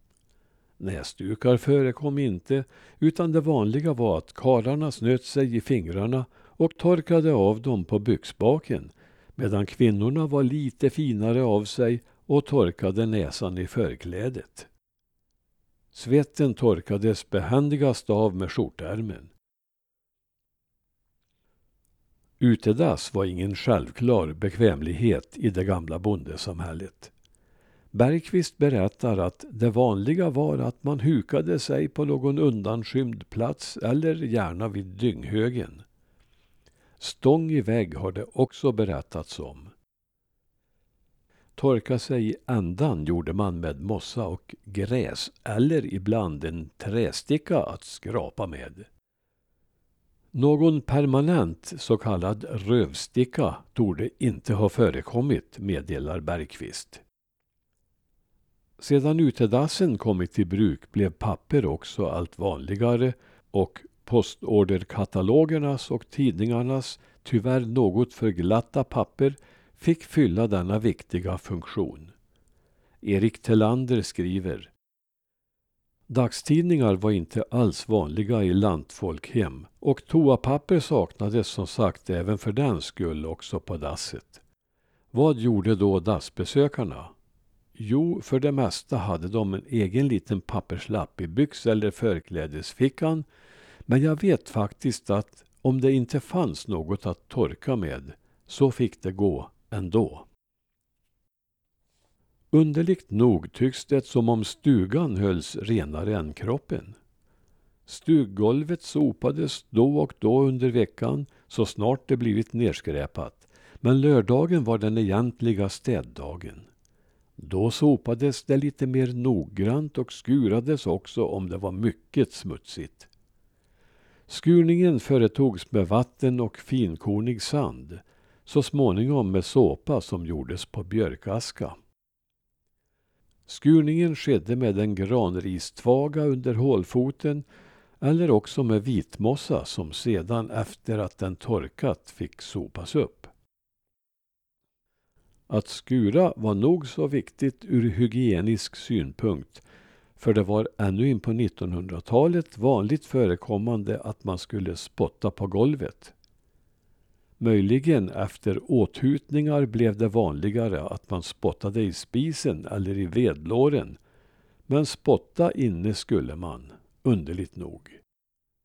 Näsdukar förekom inte, utan det vanliga var att karlarna snöt sig i fingrarna och torkade av dem på byxbaken, medan kvinnorna var lite finare av sig och torkade näsan i förklädet. Svetten torkades behändigast av med skjortärmen. Utedass var ingen självklar bekvämlighet i det gamla bondesamhället. Bergqvist berättar att det vanliga var att man hukade sig på någon undanskymd plats eller gärna vid dynghögen. Stång i vägg har det också berättats om. Torka sig i ändan gjorde man med mossa och gräs eller ibland en trästicka att skrapa med. Någon permanent så kallad rövsticka torde inte ha förekommit, meddelar Bergqvist. Sedan utedassen kommit i bruk blev papper också allt vanligare och postorderkatalogernas och tidningarnas tyvärr något för glatta papper fick fylla denna viktiga funktion. Erik Tellander skriver Dagstidningar var inte alls vanliga i lantfolkhem och toapapper saknades som sagt även för den skull också på dasset. Vad gjorde då dassbesökarna? Jo, för det mesta hade de en egen liten papperslapp i byx eller förklädesfickan. Men jag vet faktiskt att om det inte fanns något att torka med så fick det gå ändå. Underligt nog tycks det som om stugan hölls renare än kroppen. Stuggolvet sopades då och då under veckan så snart det blivit nerskräpat. Men lördagen var den egentliga städdagen. Då sopades det lite mer noggrant och skurades också om det var mycket smutsigt. Skurningen företogs med vatten och finkornig sand, så småningom med såpa som gjordes på björkaska. Skurningen skedde med en granristvaga under hålfoten eller också med vitmossa som sedan efter att den torkat fick sopas upp. Att skura var nog så viktigt ur hygienisk synpunkt för det var ännu in på 1900-talet vanligt förekommande att man skulle spotta på golvet. Möjligen efter åthutningar blev det vanligare att man spottade i spisen eller i vedlåren. Men spotta inne skulle man, underligt nog.